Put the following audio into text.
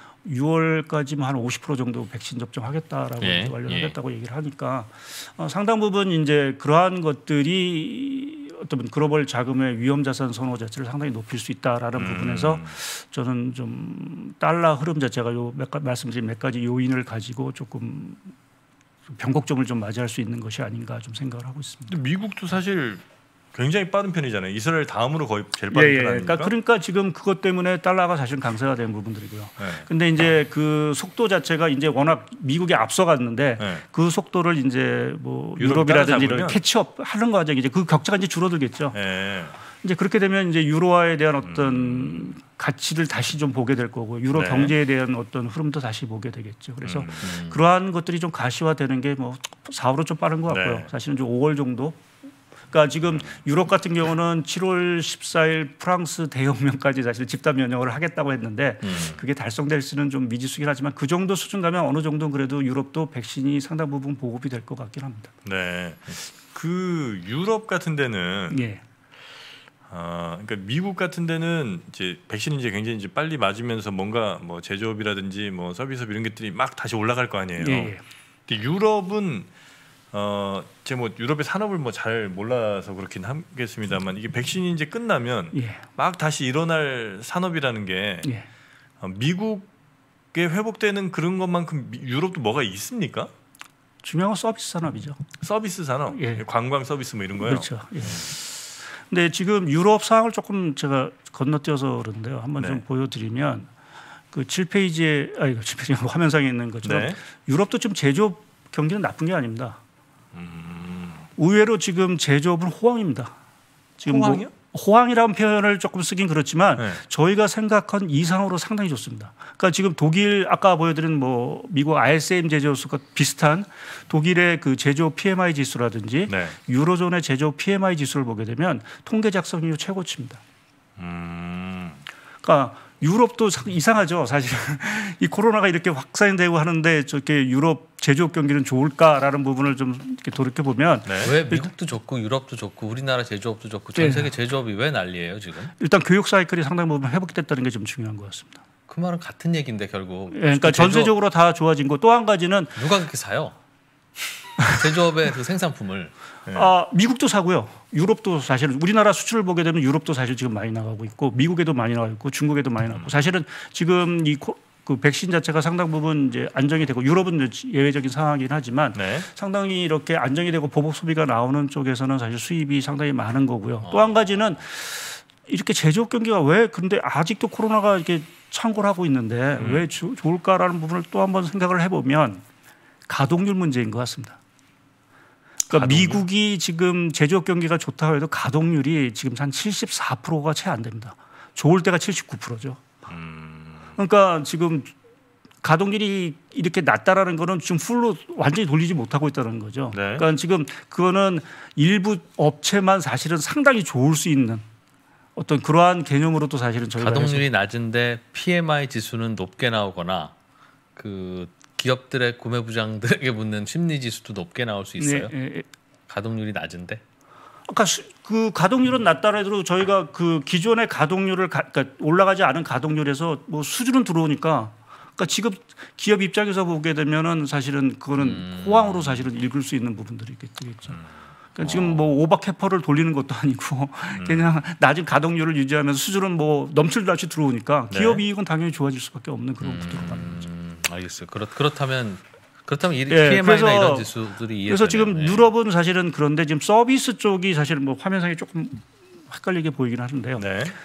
6월까지만 한 50% 정도 백신 접종하겠다라고 예, 완료하겠다고 얘기를 하니까 어, 상당 부분 이제 그러한 것들이 어떤 글로벌 자금의 위험 자산 선호 자체를 상당히 높일 수 있다라는 음. 부분에서 저는 좀 달러 흐름 자체가 요몇 가- 말씀드린 몇 가지 요인을 가지고 조금 변곡점을 좀 맞이할 수 있는 것이 아닌가 좀 생각을 하고 있습니다. 미국도 사실 굉장히 빠른 편이잖아요. 이스라엘 다음으로 거의 제일 빠른 예, 예. 편 아닙니까? 그러니까, 그러니까 지금 그것 때문에 달러가 사실 강세가 된 부분들이고요. 네. 근데 이제 그 속도 자체가 이제 워낙 미국이 앞서갔는데 네. 그 속도를 이제 뭐 유럽이 유럽이라든지 이런? 캐치업 하는 과정이 이제 그 격차가 이제 줄어들겠죠. 네. 이제 그렇게 되면 이제 유로화에 대한 어떤 가치를 다시 좀 보게 될 거고 유로 음. 네. 경제에 대한 어떤 흐름도 다시 보게 되겠죠. 그래서 음. 음. 그러한 것들이 좀 가시화되는 게 뭐 4월은 좀 빠른 것 같고요. 네. 사실은 좀 5월 정도. 그러니까 지금 유럽 같은 경우는 7월 14일 프랑스 대혁명까지 사실 집단 면역을 하겠다고 했는데 음. 그게 달성될 수는 좀 미지수긴 하지만 그 정도 수준 가면 어느 정도 그래도 유럽도 백신이 상당 부분 보급이 될 것 같긴 합니다. 네. 그 유럽 같은 데는 예. 아, 그러니까 미국 같은 데는 이제 백신이 이제 굉장히 이제 빨리 맞으면서 뭔가 뭐 제조업이라든지 뭐 서비스업 이런 것들이 막 다시 올라갈 거 아니에요. 예, 예. 근데 유럽은 어, 제 뭐 유럽의 산업을 뭐 잘 몰라서 그렇긴 하겠습니다만 이게 백신이 이제 끝나면 예. 막 다시 일어날 산업이라는 게 예. 어, 미국에 회복되는 그런 것만큼 미- 유럽도 뭐가 있습니까? 중요한 건 서비스 산업이죠. 서비스 산업, 예. 관광 서비스 뭐 이런 거요. 그렇죠. 예. 근데 지금 유럽 상황을 조금 제가 건너뛰어서 그런데요. 한번 좀 네. 보여드리면 그 7페이지에 아니 7페이지 화면상에 있는 것처럼 네. 유럽도 지금 제조업 경기는 나쁜 게 아닙니다. 음, 의외로 지금 제조업은 호황입니다. 지금 뭐 호황이요? 호황이라는 표현을 조금 쓰긴 그렇지만 네. 저희가 생각한 이상으로 상당히 좋습니다. 그러니까 지금 독일 아까 보여드린 뭐 미국 ISM 제조수가 비슷한 독일의 그 제조업 PMI 지수라든지 네. 유로존의 제조업 PMI 지수를 보게 되면 통계 작성 이후 최고치입니다. 음, 그러니까 유럽도 참 이상하죠. 사실은 이 코로나가 이렇게 확산되고 하는데 저렇게 유럽 제조업 경기는 좋을까라는 부분을 좀 이렇게 돌이켜 보면 네. 왜 미국도 좋고 유럽도 좋고 우리나라 제조업도 좋고 전 네. 세계 제조업이 왜 난리예요 지금? 일단 교육 사이클이 상당 부분 회복됐다는 게 좀 중요한 것 같습니다. 그 말은 같은 얘기인데 결국. 예, 그러니까 제조업 전세적으로 다 좋아진 거. 또 한 가지는 누가 그렇게 사요? 제조업의 그 생산품을 네. 아, 미국도 사고요. 유럽도 사실은 우리나라 수출을 보게 되면 유럽도 사실 지금 많이 나가고 있고 미국에도 많이 나가고 있고 중국에도 많이 나가고 사실은 지금 이 코, 그 백신 자체가 상당 부분 이제 안정이 되고 유럽은 예외적인 상황이긴 하지만 네. 상당히 이렇게 안정이 되고 보복 소비가 나오는 쪽에서는 사실 수입이 상당히 많은 거고요. 또한 가지는 이렇게 제조업 경기가 왜 근데 아직도 코로나가 이렇게 창궐 하고 있는데 음. 왜 주- 좋을까라는 부분을 또 한번 생각을 해보면 가동률 문제인 것 같습니다. 그러니까 가동률? 미국이 지금 제조업 경기가 좋다고 해도 가동률이 지금 한 74%가 채 안 됩니다. 좋을 때가 79%죠. 음, 그러니까 지금 가동률이 이렇게 낮다라는 거는 지금 풀로 완전히 돌리지 못하고 있다는 거죠. 네. 그러니까 지금 그거는 일부 업체만 사실은 상당히 좋을 수 있는 어떤 그러한 개념으로도 사실은 저희가 가동률이 낮은데 PMI 지수는 높게 나오거나 그 기업들의 구매 부장들에게 묻는 심리 지수도 높게 나올 수 있어요. 네, 예, 예. 가동률이 낮은데. 아까 수- 그 가동률은 낮다라도 저희가 그 기존의 가동률을 가, 그러니까 올라가지 않은 가동률에서 뭐 수준은 들어오니까 그러니까 지금 기업 입장에서 보게 되면은 사실은 그거는 음. 호황으로 사실은 읽을 수 있는 부분들이 있겠죠. 그러니까 어. 지금 뭐 오박 캐퍼를 돌리는 것도 아니고 그냥 낮은 가동률을 유지하면서 수준은 뭐 넘칠다시 들어오니까 네. 기업 이익은 당연히 좋아질 수밖에 없는 그런 거죠. 음, 알겠어요. 그렇 그렇다면 그렇다면 이 예, PMI나 이런 지수들이 그래서 지금. 예. 유럽은 사실은 그런데 지금 서비스 쪽이 사실 뭐 화면상에 조금 헷갈리게 보이긴 하는데요. 네.